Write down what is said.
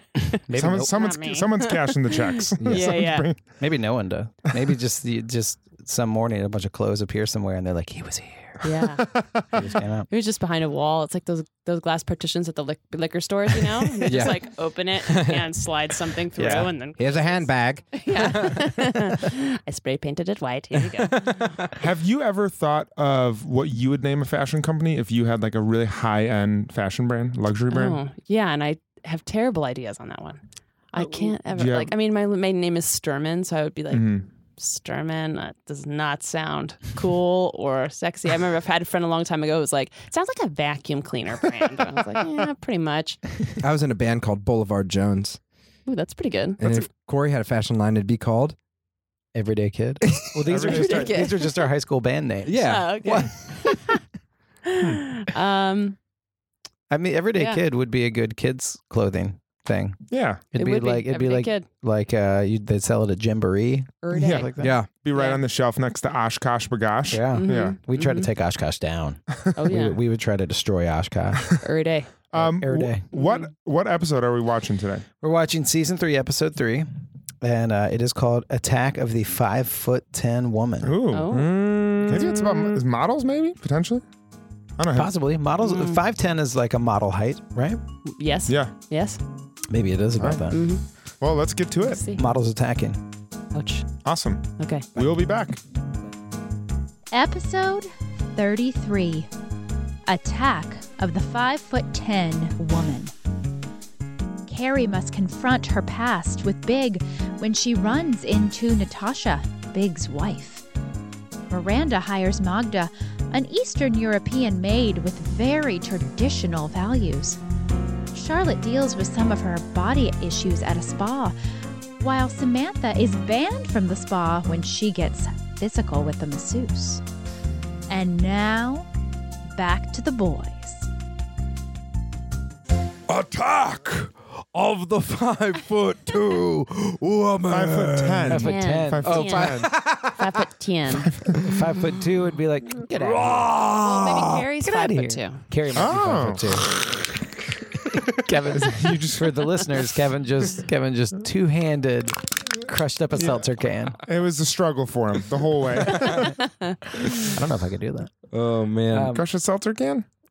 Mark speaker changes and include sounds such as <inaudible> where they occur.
Speaker 1: Maybe
Speaker 2: Someone-
Speaker 1: nope.
Speaker 2: someone's
Speaker 3: Not me.
Speaker 2: someone's cashing the checks.
Speaker 4: Yeah.
Speaker 2: Someone's
Speaker 3: yeah.
Speaker 2: bringing-
Speaker 1: Maybe no one does. Maybe just the- just some morning a bunch of clothes appear somewhere and they're like, he was here.
Speaker 3: yeah.
Speaker 1: He just came <laughs> out.
Speaker 3: It was just behind a wall. It's like those those glass partitions at the lic- liquor stores, you
Speaker 1: <laughs>
Speaker 3: know? And they
Speaker 4: Yeah.
Speaker 3: Just like open it and slide something through
Speaker 1: Yeah.
Speaker 3: and then
Speaker 4: Here's a handbag.
Speaker 3: <laughs>
Speaker 1: <laughs>
Speaker 3: Yeah. I spray painted it white. Here you go.
Speaker 2: Have you ever thought of what you would name a fashion company if you had like a really high end fashion brand, luxury brand?
Speaker 3: Oh, yeah, and I have terrible ideas on that one. I can't ever
Speaker 2: yeah.
Speaker 3: like I mean my maiden name is Sturman, so I would be like
Speaker 2: Mhm.
Speaker 3: Sturman that does not sound cool or sexy. I remember I've had a friend a long time ago who was like, it sounds like a vacuum cleaner brand. And I was like, yeah, pretty much.
Speaker 4: I was in a band called Boulevard Jones.
Speaker 3: Ooh, that's pretty good.
Speaker 4: And if Corey had a fashion line, it'd be called.
Speaker 1: Everyday kid. Well, these are
Speaker 2: Everyday
Speaker 1: just our,
Speaker 3: kid.
Speaker 1: these are just our high school band names.
Speaker 4: Yeah.
Speaker 3: Oh, okay.
Speaker 1: Hmm.
Speaker 3: um
Speaker 1: I mean, everyday
Speaker 3: Yeah.
Speaker 1: kid would be a good kids clothing thing.
Speaker 2: Yeah,
Speaker 1: It'd be
Speaker 3: would
Speaker 1: like it'd be
Speaker 3: everyday
Speaker 1: like
Speaker 3: kid.
Speaker 1: like uh, you they'd sell it at Jamboree.
Speaker 2: Yeah.
Speaker 1: stuff like that.
Speaker 4: Yeah.
Speaker 2: be right
Speaker 3: Yeah.
Speaker 2: on the shelf next to Oshkosh Bagosh.
Speaker 1: Yeah.
Speaker 2: Yeah.
Speaker 1: We tried to take Oshkosh down.
Speaker 3: take. Oh
Speaker 1: We
Speaker 3: Mm-hmm. yeah,
Speaker 1: would- <laughs> we would try to destroy Oshkosh.
Speaker 3: every day.
Speaker 2: Um,
Speaker 1: Air
Speaker 2: wh-
Speaker 1: Day.
Speaker 2: what what episode are we watching today?
Speaker 1: We're watching season three, episode three, and uh, it is called "Attack of the Five Foot Ten Woman."
Speaker 2: Ooh,
Speaker 3: Oh,
Speaker 2: maybe it's about is models, maybe potentially. I don't know.
Speaker 1: Possibly models. Five ten is like a model height, right?
Speaker 3: yes,
Speaker 2: Yeah.
Speaker 3: yes.
Speaker 1: Maybe it is about that.
Speaker 2: Well, let's get to it.
Speaker 3: See.
Speaker 1: Models attacking.
Speaker 3: Ouch.
Speaker 2: Awesome.
Speaker 3: Okay.
Speaker 2: We will be back.
Speaker 5: Episode 33 Attack of the 5 foot 10 woman. Carrie must confront her past with Big when she runs into Natasha, Big's wife. Miranda hires Magda, an Eastern European maid with very traditional values. Charlotte deals with some of her body issues at a spa, while Samantha is banned from the spa when she gets physical with the masseuse. And now, back to the boys.
Speaker 4: Attack of the <laughs> five foot two woman.
Speaker 2: Five foot ten.
Speaker 1: Five foot ten. Oh,
Speaker 2: Five foot ten.
Speaker 3: Oh, Five foot ten.
Speaker 1: Five foot two would be like get out.
Speaker 4: Ah.
Speaker 3: Maybe Carrie's five
Speaker 1: outta
Speaker 3: foot
Speaker 1: here.
Speaker 3: two.
Speaker 1: Carrie might
Speaker 2: Oh.
Speaker 1: be five foot two. Kevin, you just for the listeners, Kevin just Kevin just two handed crushed up a seltzer can.
Speaker 2: It was a struggle for him the whole
Speaker 1: <laughs>
Speaker 2: way.
Speaker 1: I don't know if I could do that.
Speaker 4: Oh, man.
Speaker 1: Um,
Speaker 2: Crush a seltzer can.